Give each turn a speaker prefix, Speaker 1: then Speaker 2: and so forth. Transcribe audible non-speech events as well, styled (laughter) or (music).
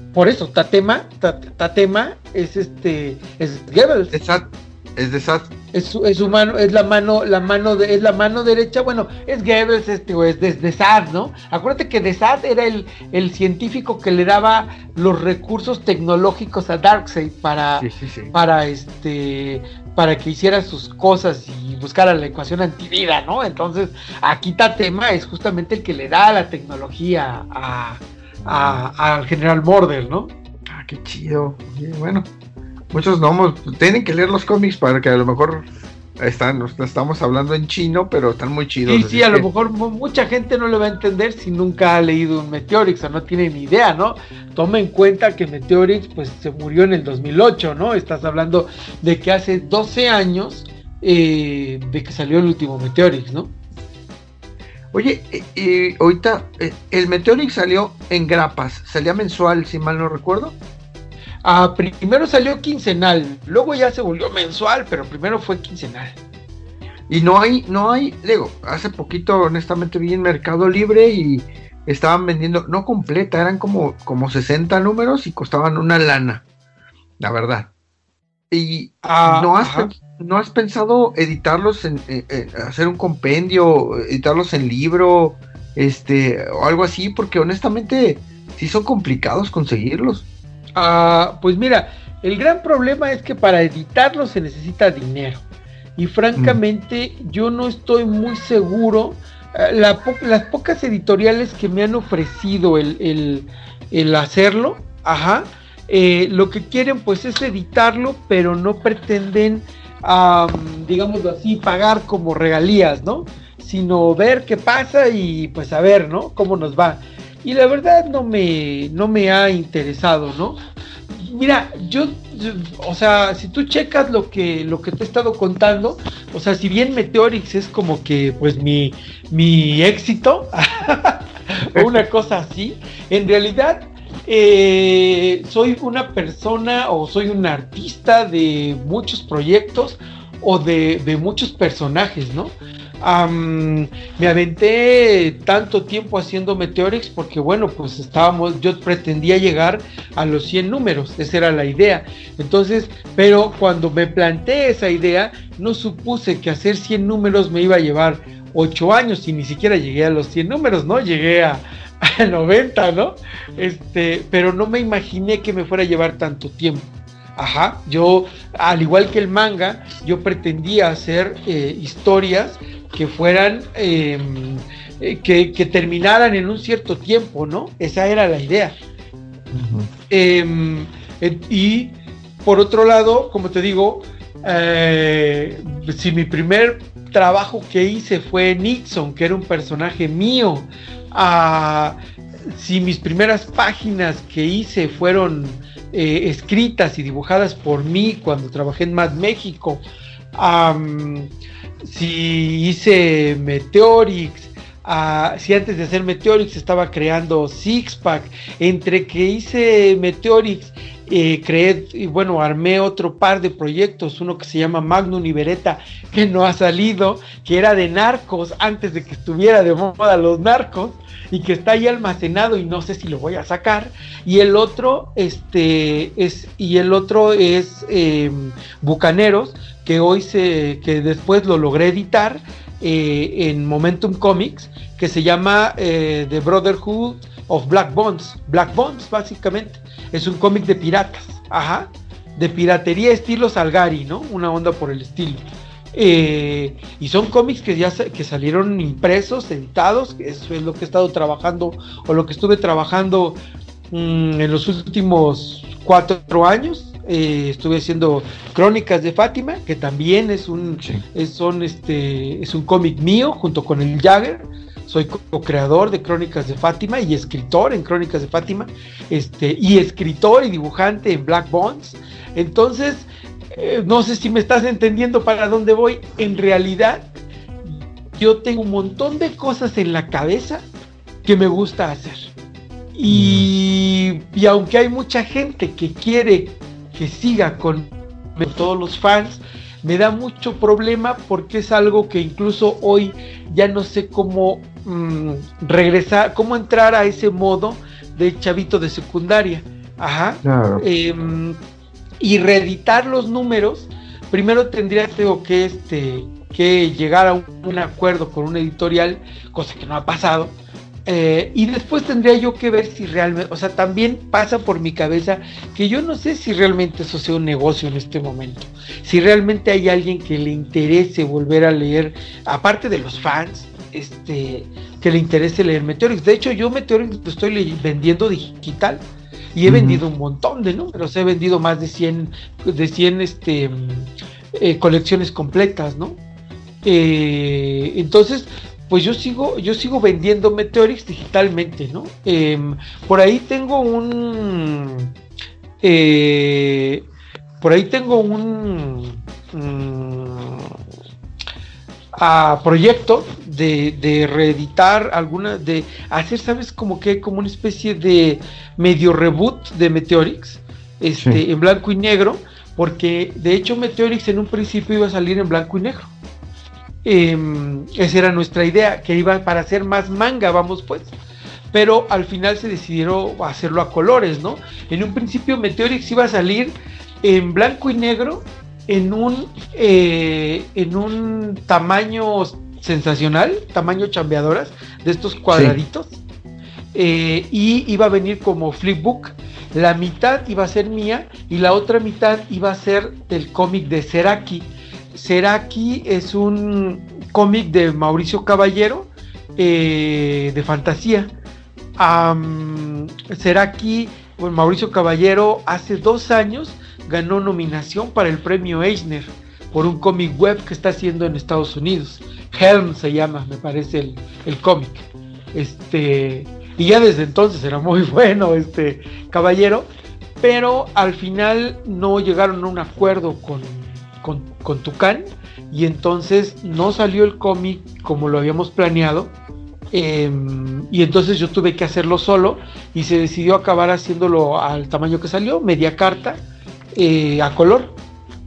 Speaker 1: Por eso, Tatema, Tatema es este, es Goebbels.
Speaker 2: Exacto. Es de Sad.
Speaker 1: Es su, es su mano, es la mano, la mano de, es la mano derecha, bueno, es Goebbels, este, es de, de Sad, ¿no? Acuérdate que de Sad era el, el científico que le daba los recursos tecnológicos a Darkseid para, para este, para que hiciera sus cosas y buscara la ecuación antivida, ¿no? Entonces, aquí Tatema es justamente el que le da la tecnología a, al general Morder, ¿no?
Speaker 2: Ah, qué chido. bueno, muchos no tienen que leer los cómics para que a lo mejor están, estamos hablando en chino, pero están muy chidos.
Speaker 1: Sí, sí, a lo mejor mucha gente no lo va a entender si nunca ha leído un Meteorix o no tiene ni idea, ¿no? Toma en cuenta que Meteorix pues se murió en el 2008, ¿no? Estás hablando de que hace 12 años eh, de que salió el último Meteorix, ¿no?
Speaker 2: Oye, y ahorita eh, el Meteorix salió en grapas, salía mensual, si mal no recuerdo.
Speaker 1: Ah, primero salió quincenal, luego ya se volvió mensual, pero primero fue quincenal.
Speaker 2: Y no hay, no hay, digo, hace poquito honestamente vi en Mercado Libre y estaban vendiendo, no completa, eran como, como 60 números y costaban una lana, la verdad. Y ah, no, has, no has pensado editarlos en, hacer un compendio, editarlos en libro, este, o algo así, porque honestamente sí son complicados conseguirlos.
Speaker 1: Ah, pues mira, el gran problema es que para editarlos se necesita dinero. Y francamente, yo no estoy muy seguro. eh, la po- las pocas editoriales que me han ofrecido el, el- el hacerlo, ajá, eh, lo que quieren pues es editarlo, pero no pretenden, am, digámoslo así, pagar como regalías, ¿no? Sino ver qué pasa y pues a ver, ¿no? Cómo nos va. Y la verdad no me, no me ha interesado, ¿no? Mira, yo, yo- o sea, si tú checas lo que, lo que te he estado contando, o sea, si bien Meteorix es como que, pues, mi, mi éxito, (laughs) o una cosa así, en realidad eh, soy una persona o soy un artista de muchos proyectos o de, muchos personajes, ¿no? Me aventé tanto tiempo haciendo Meteorix porque bueno, pues estábamos, yo pretendía llegar a los 100 números, esa era la idea. Entonces, pero cuando me planteé esa idea, no supuse que hacer 100 números me iba a llevar 8 años y ni siquiera llegué a los 100 números, ¿no? Llegué a, (laughs) a 90, ¿no? Este, pero no me imaginé que me fuera a llevar tanto tiempo. Ajá, yo, al igual que el manga, yo pretendía hacer eh, historias que fueran, eh, eh, que, que terminaran en un cierto tiempo, ¿no? Esa era la idea. Eh, y por otro lado, como te digo, eh, si mi primer trabajo que hice fue Nixon, que era un personaje mío, ah, si mis primeras páginas que hice fueron eh, escritas y dibujadas por mí cuando trabajé en Mad México, si hice Meteorix, si antes de hacer Meteorix estaba creando Sixpack, entre que hice Meteorix, eh, creé, y bueno, armé otro par de proyectos, uno que se llama Magnum y Beretta, que no ha salido, que era de narcos antes de que estuviera de moda los narcos, y que está ahí almacenado y no sé si lo voy a sacar. Y el otro, este, es, y el otro es eh, Bucaneros, que hoy se, que después lo logré editar eh, en Momentum Comics, que se llama eh, The Brotherhood of Black Bonds. Black Bonds, básicamente. Es un cómic de piratas, ajá, de piratería estilo Salgari, ¿no? Una onda por el estilo. Eh, y son cómics que ya que salieron impresos, editados, eso es lo que he estado trabajando o lo que estuve trabajando mm, en los últimos cuatro años. Eh, estuve haciendo Crónicas de Fátima, que también es un,
Speaker 2: Sí.
Speaker 1: es, son este, es un cómic mío junto con el Jagger. Soy co-creador de Crónicas de Fátima y escritor en Crónicas de Fátima, este, y escritor y dibujante en Black Bonds. Entonces, eh, no sé si me estás entendiendo para dónde voy. En realidad, yo tengo un montón de cosas en la cabeza que me gusta hacer. Y, y aunque hay mucha gente que quiere que siga con todos los fans, me da mucho problema porque es algo que incluso hoy ya no sé cómo mm, regresar, cómo entrar a ese modo de chavito de secundaria. Ajá.
Speaker 2: Claro.
Speaker 1: Em, y reeditar los números, primero tendría tengo que, este, que llegar a un, un acuerdo con un editorial, cosa que no ha pasado. Eh, y después tendría yo que ver si realmente, o sea, también pasa por mi cabeza que yo no sé si realmente eso sea un negocio en este momento. Si realmente hay alguien que le interese volver a leer, aparte de los fans, este, que le interese leer Meteorix. De hecho, yo Meteorix lo estoy vendiendo digital y he vendido un montón de números, he vendido más de 100, de 100 este, eh, colecciones completas, ¿no? Eh, entonces, pues yo sigo, yo sigo vendiendo Meteorix digitalmente, ¿no? Em, por ahí tengo un, eh, por ahí tengo un, mm, a proyecto de, de reeditar alguna, de hacer, ¿sabes? Como que como una especie de medio reboot de Meteorix, este,
Speaker 2: Sí.
Speaker 1: en blanco y negro, porque de hecho Meteorix en un principio iba a salir en blanco y negro. Em, esa era nuestra idea, que iba para hacer más manga, vamos pues. Pero al final se decidieron hacerlo a colores, ¿no? En un principio Meteorix iba a salir en blanco y negro, en un, eh, en un tamaño sensacional, tamaño chambeadoras, de estos cuadraditos. eh, y iba a venir como flipbook. La mitad iba a ser mía y la otra mitad iba a ser del cómic de Seraki. Seraki es un cómic de Mauricio Caballero eh, de fantasía. Seraki, bueno, Mauricio Caballero, hace dos años ganó nominación para el premio Eisner por un cómic web que está haciendo en Estados Unidos. Helm se llama, me parece el, el cómic. Este, y ya desde entonces era muy (laughs) bueno este caballero, pero al final no llegaron a un acuerdo con, con, Tucán y entonces no salió el cómic como lo habíamos planeado. Em, y entonces yo tuve que hacerlo solo y se decidió acabar haciéndolo al tamaño que salió, media carta, eh, a color.